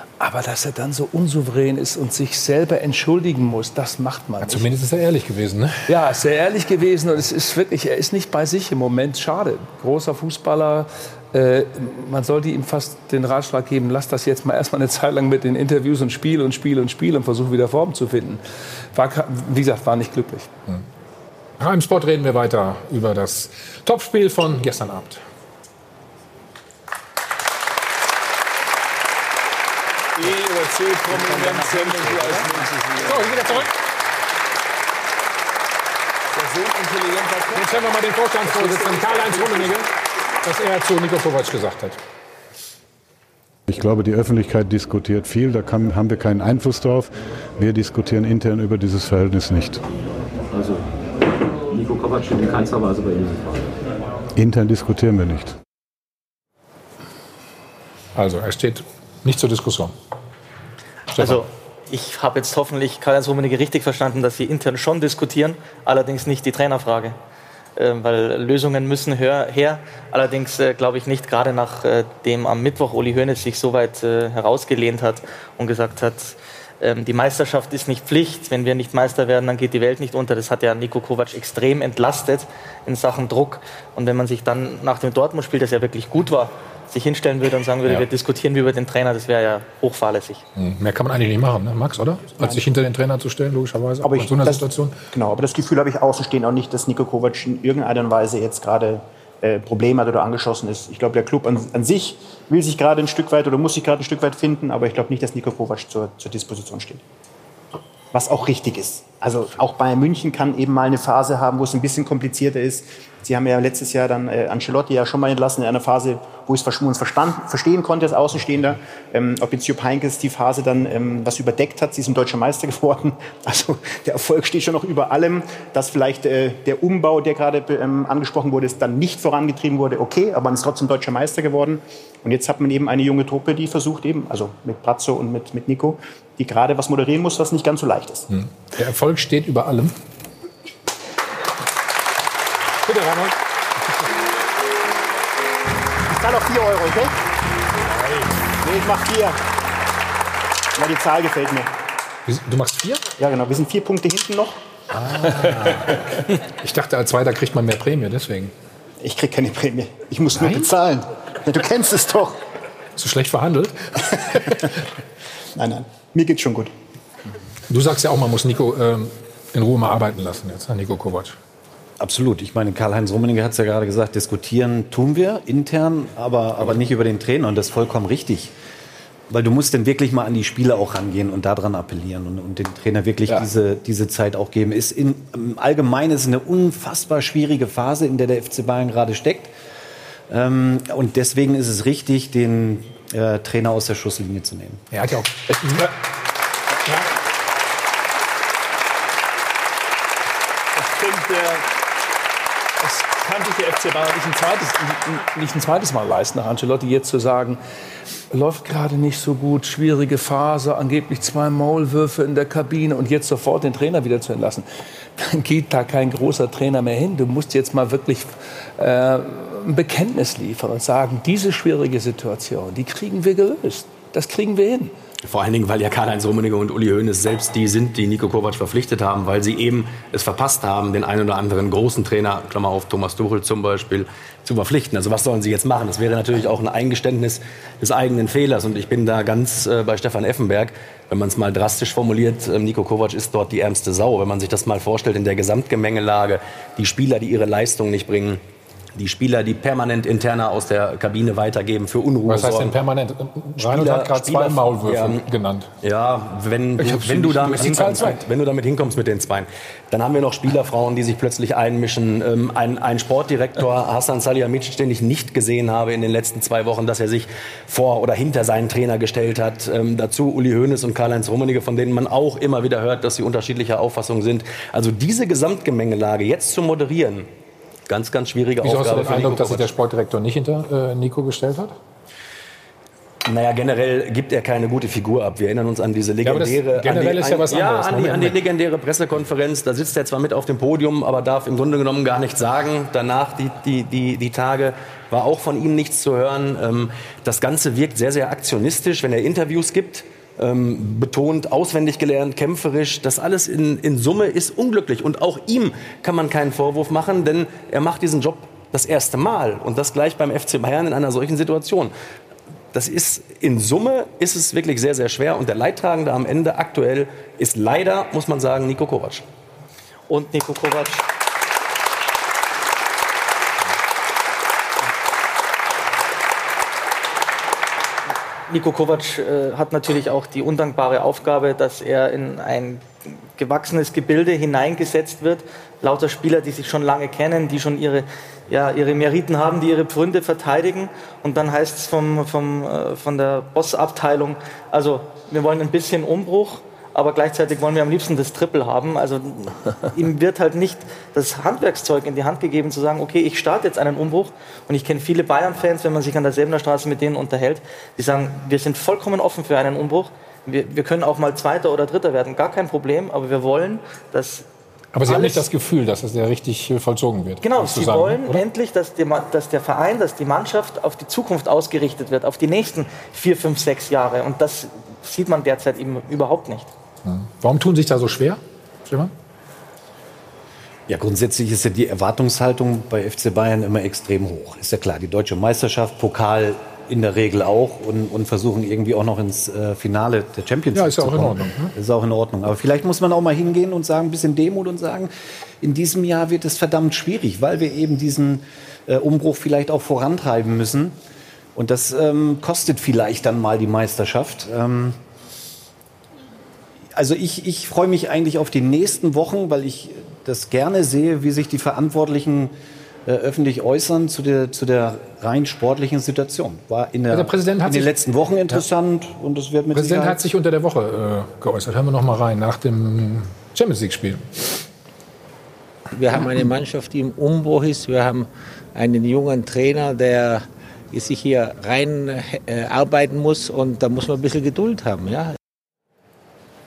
Aber dass er dann so unsouverän ist und sich selber entschuldigen muss, das macht man nicht. Zumindest ist er ehrlich gewesen, ne? Ja, ist sehr ehrlich gewesen und es ist wirklich, er ist nicht bei sich im Moment. Schade. Großer Fußballer. Äh, man sollte ihm fast den Ratschlag geben, lass das jetzt mal erstmal eine Zeit lang mit den Interviews und Spiel und Spiel und Spiel und versuch wieder Form zu finden. War, wie gesagt, war nicht glücklich. Ja, Im Sport reden wir weiter über das Topspiel von gestern Abend. So, hier wieder zurück. Jetzt hören wir mal den Vorstandsvorsitzenden Karl-Heinz Rummenigge, was er zu Nico Kovac gesagt hat. Ich glaube, die Öffentlichkeit diskutiert viel, da kann, haben wir keinen Einfluss drauf. Wir diskutieren intern über dieses Verhältnis nicht. Also, Nico Kovac steht in keinster Weise bei Ihnen. Intern diskutieren wir nicht. Also, er steht nicht zur Diskussion. Also, ich habe jetzt hoffentlich Karl-Heinz Rummenigge richtig verstanden, dass Sie intern schon diskutieren, allerdings nicht die Trainerfrage. Ähm, weil Lösungen müssen her. Allerdings äh, glaube ich nicht, gerade nachdem am Mittwoch Uli Hoeneß sich so weit äh, herausgelehnt hat und gesagt hat, ähm, die Meisterschaft ist nicht Pflicht. Wenn wir nicht Meister werden, dann geht die Welt nicht unter. Das hat ja Nico Kovac extrem entlastet in Sachen Druck. Und wenn man sich dann nach dem Dortmund-Spiel, das ja wirklich gut war, sich hinstellen würde und sagen würde, Ja. wir diskutieren über den Trainer, das wäre ja hochfahrlässig. Hm, Mehr kann man eigentlich nicht machen, ne? Max, oder? Als sich hinter den Trainer zu stellen, logischerweise. Aber in ich, so einer das, Situation. Genau, aber das Gefühl habe ich außenstehend auch nicht, dass Nico Kovac in irgendeiner Weise jetzt gerade äh, Probleme hat oder angeschossen ist. Ich glaube, der Club an, an sich will sich gerade ein Stück weit oder muss sich gerade ein Stück weit finden, aber ich glaube nicht, dass Nico Kovac zur, zur Disposition steht. Was auch richtig ist. Also auch Bayern München kann eben mal eine Phase haben, wo es ein bisschen komplizierter ist. Sie haben ja letztes Jahr dann äh, Ancelotti ja schon mal entlassen in einer Phase, wo ich es verstand, verstehen konnte als Außenstehender. Ähm, ob jetzt Jupp Heynckes die Phase dann ähm, was überdeckt hat, sie sind deutscher Meister geworden. Also der Erfolg steht schon noch über allem. Dass vielleicht äh, der Umbau, der gerade ähm, angesprochen wurde, ist dann nicht vorangetrieben wurde, okay, aber man ist trotzdem deutscher Meister geworden. Und jetzt hat man eben eine junge Truppe, die versucht eben, also mit Brazzo und mit, mit Nico, die gerade was moderieren muss, was nicht ganz so leicht ist. Hm. Der Erfolg steht über allem. Bitte, Reinhold. Ich zahle auch 4 Euro, okay? Nee, ich mach 4. Ja, die Zahl gefällt mir. Du machst 4? Ja, genau. Wir sind vier Punkte hinten noch. Ich dachte, als Zweiter kriegt man mehr Prämie, deswegen. Ich krieg keine Prämie. Ich muss nur bezahlen. Ja, du kennst es doch. Hast du schlecht verhandelt? Nein, nein. Mir geht's schon gut. Du sagst ja auch, man muss Nico ähm, in Ruhe mal arbeiten lassen, jetzt, ne, Nico Kovac. Absolut. Ich meine, Karl-Heinz Rummenigge hat es ja gerade gesagt, diskutieren tun wir intern, aber, aber nicht über den Trainer. Und das ist vollkommen richtig. Weil du musst dann wirklich mal an die Spieler auch rangehen und daran appellieren und, und dem Trainer wirklich Ja. diese, diese Zeit auch geben. Ist in, im Allgemeinen ist es eine unfassbar schwierige Phase, in der der FC Bayern gerade steckt. Ähm, und deswegen ist es richtig, den äh, Trainer aus der Schusslinie zu nehmen. Er hat ja auch. Ich finde, es kann sich der FC Bayern nicht ein, zweites, nicht ein zweites Mal leisten, nach Ancelotti jetzt zu sagen, läuft gerade nicht so gut, schwierige Phase, angeblich zwei Maulwürfe in der Kabine und jetzt sofort den Trainer wieder zu entlassen. Dann geht da kein großer Trainer mehr hin. Du musst jetzt mal wirklich äh, ein Bekenntnis liefern und sagen, diese schwierige Situation, die kriegen wir gelöst. Das kriegen wir hin. Vor allen Dingen, weil ja Karl-Heinz Rummenigge und Uli Hoeneß selbst die sind, die Nico Kovac verpflichtet haben, weil sie eben es verpasst haben, den einen oder anderen großen Trainer, Klammer auf Thomas Tuchel zum Beispiel, zu verpflichten. Also was sollen sie jetzt machen? Das wäre natürlich auch ein Eingeständnis des eigenen Fehlers. Und ich bin da ganz äh, bei Stefan Effenberg, wenn man es mal drastisch formuliert, äh, Nico Kovac ist dort die ärmste Sau. Wenn man sich das mal vorstellt in der Gesamtgemengelage, die Spieler, die ihre Leistung nicht bringen, die Spieler, die permanent interner aus der Kabine weitergeben, für Unruhe Was heißt denn permanent? Reinhold hat gerade zwei Maulwürfe ja, genannt. Ja, wenn, wenn, du damit hinkommst, zwei. wenn du damit hinkommst mit den Zweien. Dann haben wir noch Spielerfrauen, die sich plötzlich einmischen. Ähm, ein, ein Sportdirektor, Hassan Salihamidzic, den ich nicht gesehen habe in den letzten zwei Wochen, dass er sich vor oder hinter seinen Trainer gestellt hat. Ähm, dazu Uli Hoeneß und Karl-Heinz Rummenigge, von denen man auch immer wieder hört, dass sie unterschiedlicher Auffassung sind. Also diese Gesamtgemengelage jetzt zu moderieren, ganz, ganz schwierige Wieso hast du Aufgabe den Eindruck, dass sich der Sportdirektor nicht hinter äh, Nico gestellt hat? Naja, generell gibt er keine gute Figur ab. Wir erinnern uns an diese Ja, legendäre. generell an die, ist ja was an, anderes. Ja, an die, Moment, an die legendäre Pressekonferenz. Da sitzt er zwar mit auf dem Podium, aber darf im Grunde genommen gar nichts sagen. Danach, die, die, die, die Tage, war auch von ihm nichts zu hören. Ähm, Das Ganze wirkt sehr, sehr aktionistisch, wenn er Interviews gibt. Ähm, betont, auswendig gelernt, kämpferisch. Das alles in, in Summe ist unglücklich. Und auch ihm kann man keinen Vorwurf machen, denn er macht diesen Job das erste Mal. Und das gleich beim FC Bayern in einer solchen Situation. Das ist in Summe ist es wirklich sehr, sehr schwer. Und der Leidtragende am Ende aktuell ist leider, muss man sagen, Nico Kovac. Und Nico Kovac. Nico Kovac äh, hat natürlich auch die undankbare Aufgabe, dass er in ein gewachsenes Gebilde hineingesetzt wird. Lauter Spieler, die sich schon lange kennen, die schon ihre, ja, ihre Meriten haben, die ihre Pfründe verteidigen. Und dann heißt es vom, vom, äh, von der Bossabteilung, also wir wollen ein bisschen Umbruch, aber gleichzeitig wollen wir am liebsten das Triple haben. Also ihm wird halt nicht das Handwerkszeug in die Hand gegeben, zu sagen, okay, ich starte jetzt einen Umbruch. Und ich kenne viele Bayern-Fans, wenn man sich an der Säbener Straße mit denen unterhält, die sagen, wir sind vollkommen offen für einen Umbruch. Wir, wir können auch mal Zweiter oder Dritter werden, gar kein Problem, aber wir wollen, dass Aber Sie haben nicht das Gefühl, dass es der richtig äh, vollzogen wird. Genau, sie sagen, wollen oder? endlich, dass, die, dass der Verein, dass die Mannschaft auf die Zukunft ausgerichtet wird, auf die nächsten vier, fünf, sechs Jahre. Und das sieht man derzeit eben überhaupt nicht. Warum tun sich da so schwer? Stefan? Ja, grundsätzlich ist ja die Erwartungshaltung bei FC Bayern immer extrem hoch. Ist ja klar, die deutsche Meisterschaft, Pokal in der Regel auch und, und versuchen irgendwie auch noch ins äh, Finale der Champions Ja, League ist ja zu auch in kommen. Ordnung, ne? Ist auch in Ordnung. Aber vielleicht muss man auch mal hingehen und sagen, ein bisschen Demut und sagen, in diesem Jahr wird es verdammt schwierig, weil wir eben diesen äh, Umbruch vielleicht auch vorantreiben müssen. Und das ähm, kostet vielleicht dann mal die Meisterschaft. Ähm, also ich, ich freue mich eigentlich auf die nächsten Wochen, weil ich das gerne sehe, wie sich die Verantwortlichen äh, öffentlich äußern zu der, zu der rein sportlichen Situation. War in, der, Also der Präsident hat in den sich- letzten Wochen interessant und es wird Der mit Präsident Sicherheit hat sich unter der Woche äh, geäußert. Hören wir noch mal rein, nach dem Champions League-Spiel. Wir haben eine Mannschaft, die im Umbruch ist. Wir haben einen jungen Trainer, der sich hier rein äh, arbeiten muss. Und da muss man ein bisschen Geduld haben. Ja?